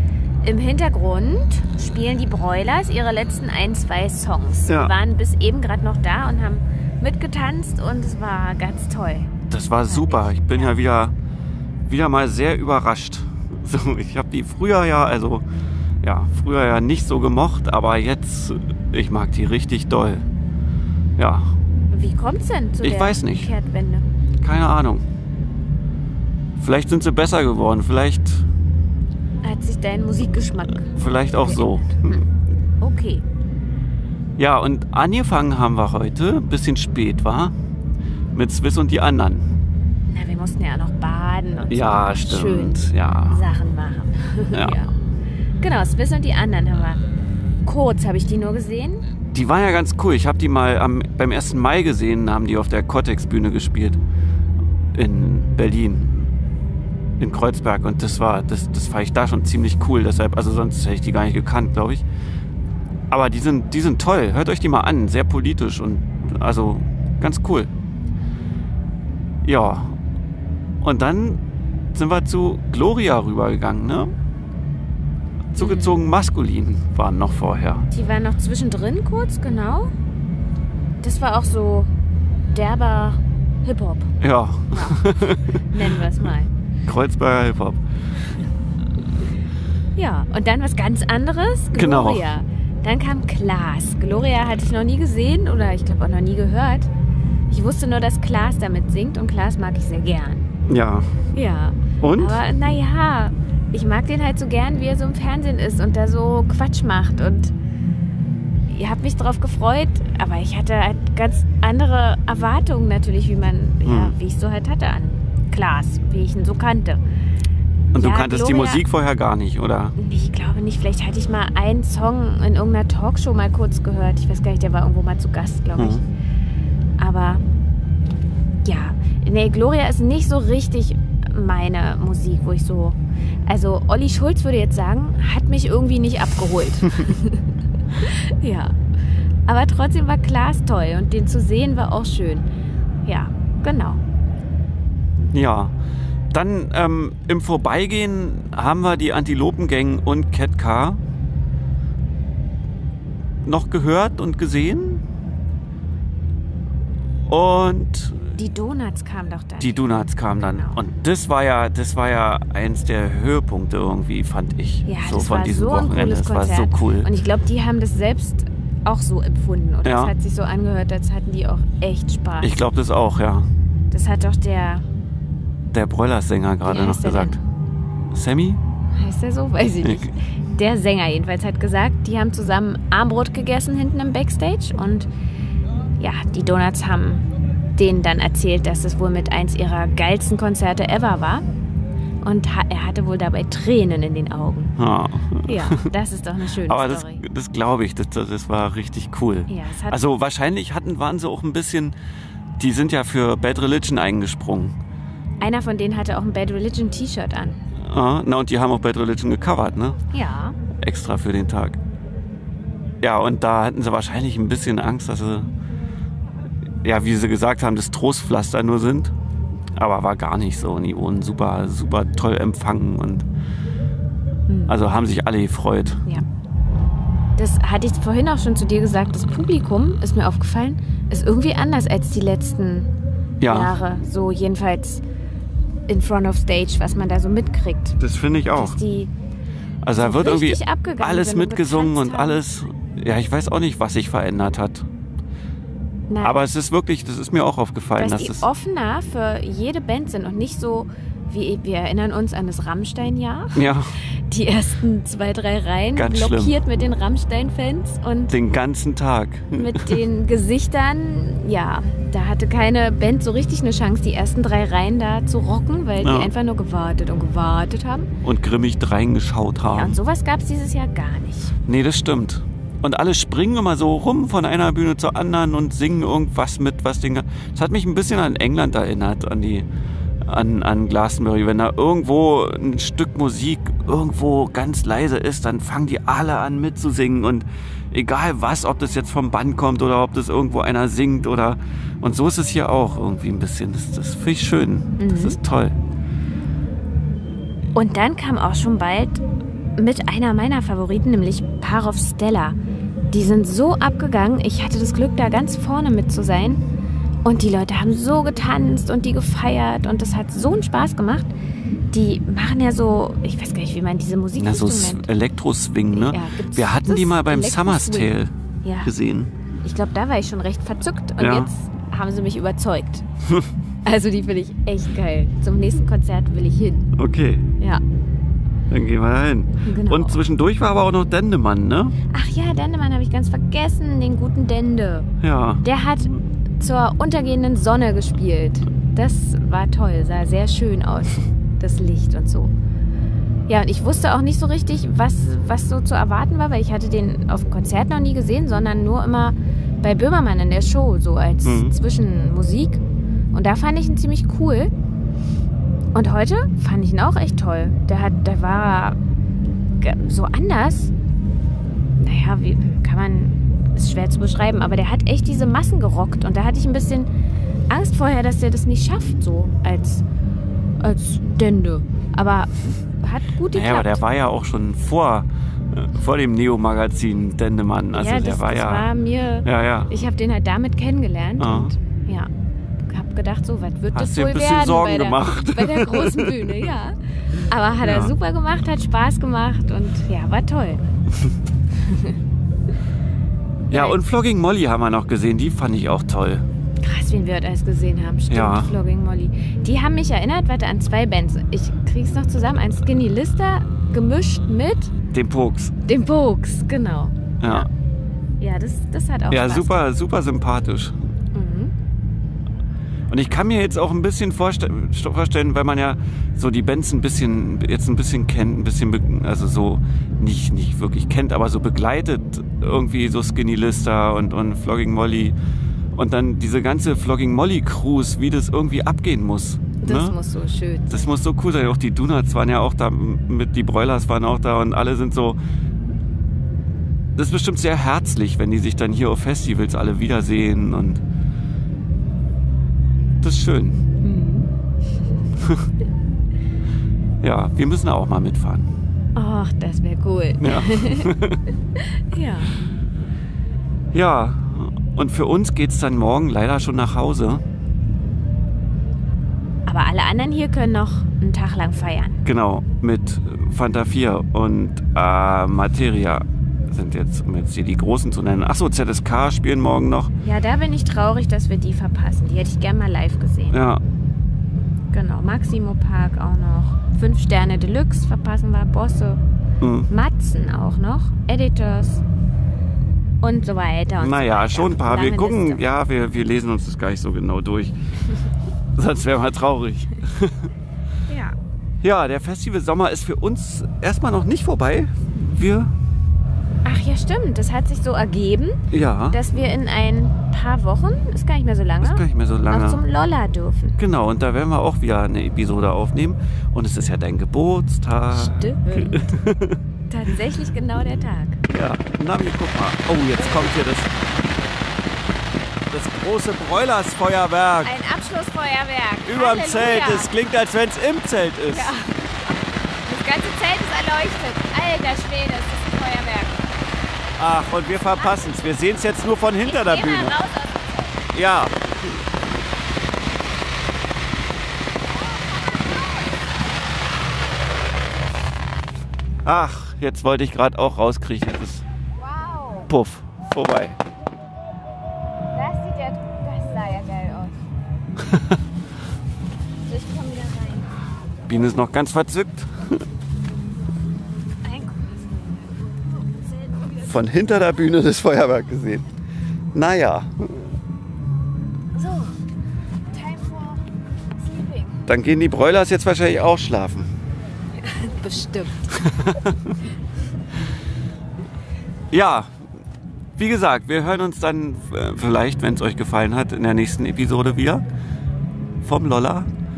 im Hintergrund spielen die Broilers ihre letzten ein, zwei Songs. Ja. Wir waren bis eben gerade noch da und haben mitgetanzt und es war ganz toll. Das war super. Ich bin ja wieder, wieder mal sehr überrascht. So, ich habe die früher ja, also ja, früher ja nicht so gemocht, aber jetzt, ich mag die richtig doll. Ja, Wie kommt's denn zu Ich der weiß nicht. Kehrtwende? keine Ahnung. Vielleicht sind sie besser geworden, vielleicht, Hat sich dein Musikgeschmack vielleicht auch so. Okay. Ja, und angefangen haben wir heute, bisschen spät war, mit Swiss und die anderen. Na, wir mussten ja auch noch baden und Ja, so stimmt. schön Ja. Sachen machen. Ja. Genau, Swiss und die anderen haben wir. Kurz habe ich die nur gesehen. Die waren ja ganz cool. Ich habe die mal am, beim 1. Mai gesehen, haben die auf der Cortex-Bühne gespielt. In Berlin. In Kreuzberg. Und das war, das, das fand ich da schon ziemlich cool. Deshalb, also sonst hätte ich die gar nicht gekannt, glaube ich. Aber die sind, die sind toll. Hört euch die mal an. Sehr politisch und also ganz cool. Ja. Und dann sind wir zu Gloria rübergegangen, ne? Zugezogen maskulin waren noch vorher. Die waren noch zwischendrin kurz, genau. Das war auch so derber Hip-Hop, Ja, nennen wir es mal. Kreuzberger Hip-Hop. Ja, und dann was ganz anderes. Genau. Gloria. Dann kam Klaas. Gloria hatte ich noch nie gesehen oder ich glaube auch noch nie gehört. Ich wusste nur, dass Klaas damit singt und Klaas mag ich sehr gern. Ja. Ja. Und? Aber naja, ich mag den halt so gern, wie er so im Fernsehen ist und da so Quatsch macht. Und ihr habt mich drauf gefreut, aber ich hatte halt ganz andere Erwartungen natürlich, wie man, ja, Hm. wie ich so halt hatte an Klaas, wie ich ihn so kannte. Und du Ja, kanntest die Gloria- Musik vorher gar nicht, oder? Ich glaube nicht, vielleicht hatte ich mal einen Song in irgendeiner Talkshow mal kurz gehört. Ich weiß gar nicht, der war irgendwo mal zu Gast, glaube ich. Mhm. Aber ja, nee, Gloria ist nicht so richtig meine Musik, wo ich so. Also Olli Schulz würde jetzt sagen, hat mich irgendwie nicht abgeholt. ja. Aber trotzdem war Klaas toll und den zu sehen war auch schön. Ja, genau. Ja. Dann ähm, im Vorbeigehen haben wir die Antilopengang und Cat Car noch gehört und gesehen. Und Die Donuts kamen doch dann. die Donuts kamen dann. Genau. Und das war ja, das war ja eins der Höhepunkte irgendwie, fand ich. Ja, so das von war diesem so Wochenende. das war so cool. Und ich glaube, die haben das selbst auch so empfunden. Und Ja. das hat sich so angehört, als hatten die auch echt Spaß. Ich glaube das auch, ja. das hat doch der, Der Broilers-Sänger gerade noch gesagt. Sammy? heißt der so? Weiß ich nicht. Der Sänger jedenfalls hat gesagt, die haben zusammen Armbrot gegessen hinten im Backstage. Und ja, die Donuts haben denen dann erzählt, dass es wohl mit eins ihrer geilsten Konzerte ever war. Und ha er hatte wohl dabei Tränen in den Augen. Ja. Ja, das ist doch eine schöne Aber das, Story. das glaube ich, das, das war richtig cool. Ja, Also wahrscheinlich hatten, waren sie auch ein bisschen, die sind ja für Bad Religion eingesprungen. Einer von denen hatte auch ein Bad Religion T-Shirt an. Ja, na und die haben auch Bad Religion gecovert, ne? Ja. Extra für den Tag. Ja, und da hatten sie wahrscheinlich ein bisschen Angst, dass sie, ja, wie sie gesagt haben, das Trostpflaster nur sind. Aber war gar nicht so. Und die wurden super, super toll empfangen und also haben sich alle gefreut. Ja. Das hatte ich vorhin auch schon zu dir gesagt. Das Publikum, ist mir aufgefallen, ist irgendwie anders als die letzten Ja, Jahre. So jedenfalls in front of stage, was man da so mitkriegt. das finde ich auch. Also da so wird irgendwie alles mitgesungen und alles. Ja, ich weiß auch nicht, was sich verändert hat. Na, Aber es ist wirklich, das ist mir auch aufgefallen, dass dass die es. offener für jede Band sind und nicht so wie wir erinnern uns an das Rammstein-Jahr. Ja, Die ersten zwei, drei Reihen Ganz schlimm. blockiert mit den Rammstein-Fans und den ganzen Tag. mit den Gesichtern, ja, da hatte keine Band so richtig eine Chance, die ersten drei Reihen da zu rocken, weil Ja. die einfach nur gewartet und gewartet haben. Und grimmig reingeschaut Ja, haben. und sowas gab es dieses Jahr gar nicht. Nee, das stimmt. Und alle springen immer so rum von einer Bühne zur anderen und singen irgendwas mit, was Dinge. Das hat mich ein bisschen an England erinnert, an die, an, an Glastonbury. Wenn da irgendwo ein Stück Musik irgendwo ganz leise ist, dann fangen die alle an mitzusingen und egal was, ob das jetzt vom Band kommt oder ob das irgendwo einer singt oder und so ist es hier auch irgendwie ein bisschen. Das, das finde ich schön. Das ist toll. Und dann kam auch schon bald mit einer meiner Favoriten, nämlich Par of Stella. Die sind so abgegangen. Ich hatte das Glück, da ganz vorne mit zu sein. Und die Leute haben so getanzt und die gefeiert und das hat so einen Spaß gemacht. Die machen ja so, ich weiß gar nicht, wie man diese Musik Na, so Elektroswing, ne? Ja, Wir hatten die mal beim Summer's. Tale Ja, gesehen. ich glaube, da war ich schon recht verzückt und Ja. jetzt haben sie mich überzeugt. also die finde ich echt geil. Zum nächsten Konzert will ich hin. Okay. Ja. Dann gehen wir da hin. Genau. Und zwischendurch war aber auch noch Dendemann, ne? Ach ja, Dendemann habe ich ganz vergessen, den guten Dende. Ja. Der hat zur untergehenden Sonne gespielt. Das war toll, sah sehr schön aus, das Licht und so. Ja, und ich wusste auch nicht so richtig, was, was so zu erwarten war, weil ich hatte den auf dem Konzert noch nie gesehen, sondern nur immer bei Böhmermann in der Show, so als Mhm. Zwischenmusik. Und da fand ich ihn ziemlich cool. Und heute fand ich ihn auch echt toll. Der hat, der war so anders. Naja, wie kann man, ist schwer zu beschreiben, aber der hat echt diese Massen gerockt. Und da hatte ich ein bisschen Angst vorher, dass der das nicht schafft, so als, als Dende. Aber hat gut Naja, aber geklappt. der war ja auch schon vor, äh, vor dem Neo-Magazin Dendemann. Also ja, der das, war das ja. war mir, ja, ja. ich habe den halt damit kennengelernt Ah. und ja, hab gedacht, so, was wird Hast das dir ein wohl bisschen werden Sorgen bei der, gemacht. bei der großen Bühne, ja. Aber hat Ja. er super gemacht, hat Spaß gemacht und ja, war toll. Ja, und Flogging Molly haben wir noch gesehen. Die fand ich auch toll. Krass, wen wir heute alles gesehen haben. Stimmt, Ja. Flogging Molly. Die haben mich erinnert, warte, an zwei Bands. Ich krieg's noch zusammen. Ein Skinny Lister gemischt mit Den Pokes. dem Pokes, genau. Ja. Ja, das, das hat auch Ja, Spaß super, super sympathisch. Und ich kann mir jetzt auch ein bisschen vorste vorstellen, weil man ja so die Bands ein bisschen, jetzt ein bisschen kennt, ein bisschen, also so nicht, nicht wirklich kennt, aber so begleitet irgendwie so Skinny Lister und, und Flogging Molly. Und dann diese ganze Flogging Molly Cruise, wie das irgendwie abgehen muss. Das ne? muss so schön sein. Das muss so cool sein. Auch die Donuts waren ja auch da, mit die Broilers waren auch da und alle sind so. Das ist bestimmt sehr herzlich, wenn die sich dann hier auf Festivals alle wiedersehen und das ist schön. ja, wir müssen auch mal mitfahren. Ach, das wäre cool. Ja. Ja. ja, und für uns geht's dann morgen leider schon nach Hause. Aber alle anderen hier können noch einen Tag lang feiern. Genau, mit Fanta 4 und äh, Materia sind jetzt, um jetzt hier die Großen zu nennen. Achso, ZSK spielen morgen noch. Ja, da bin ich traurig, dass wir die verpassen. Die hätte ich gern mal live gesehen. Ja, Genau, Maximo Park auch noch. Fünf Sterne Deluxe verpassen wir, Bosse. hm. Matzen auch noch. Editors. Und so weiter. Und so naja, weiter. schon ein paar. Wir gucken, Liste. ja, wir, wir lesen uns das gar nicht so genau durch. Sonst wären wir traurig. Ja. Ja, der Festival Sommer ist für uns erstmal noch nicht vorbei. Wir, ja, stimmt. Das hat sich so ergeben, ja, dass wir in ein paar Wochen, ist gar nicht mehr so lange, ist gar nicht mehr so noch zum lange. Lolla dürfen. Genau, und da werden wir auch wieder eine Episode aufnehmen. Und es ist ja dein Geburtstag. Stimmt. Tatsächlich genau der Tag. Ja, na, wir guck mal. Oh, jetzt kommt hier das, das große Broilers-Feuerwerk. Ein Abschlussfeuerwerk. Überm Halleluja. Zelt. Es klingt, als wenn es im Zelt ist. Ja. Das ganze Zelt ist erleuchtet. Alter Schwede, ist das ein Feuerwerk. Ach, und wir verpassen es. Wir sehen es jetzt nur von hinter der Bühne. Ja. Ach, jetzt wollte ich gerade auch rauskriechen. Das ist Wow, puff, vorbei. das sieht ja, das sah ja geil aus. so, ich komm wieder rein. Biene ist noch ganz verzückt. Von hinter der Bühne das Feuerwerk gesehen. Naja, So, time for sleeping. dann gehen die Broilers jetzt wahrscheinlich auch schlafen. Bestimmt. Ja, wie gesagt, wir hören uns dann äh, vielleicht, wenn es euch gefallen hat, in der nächsten Episode wieder vom Lolla.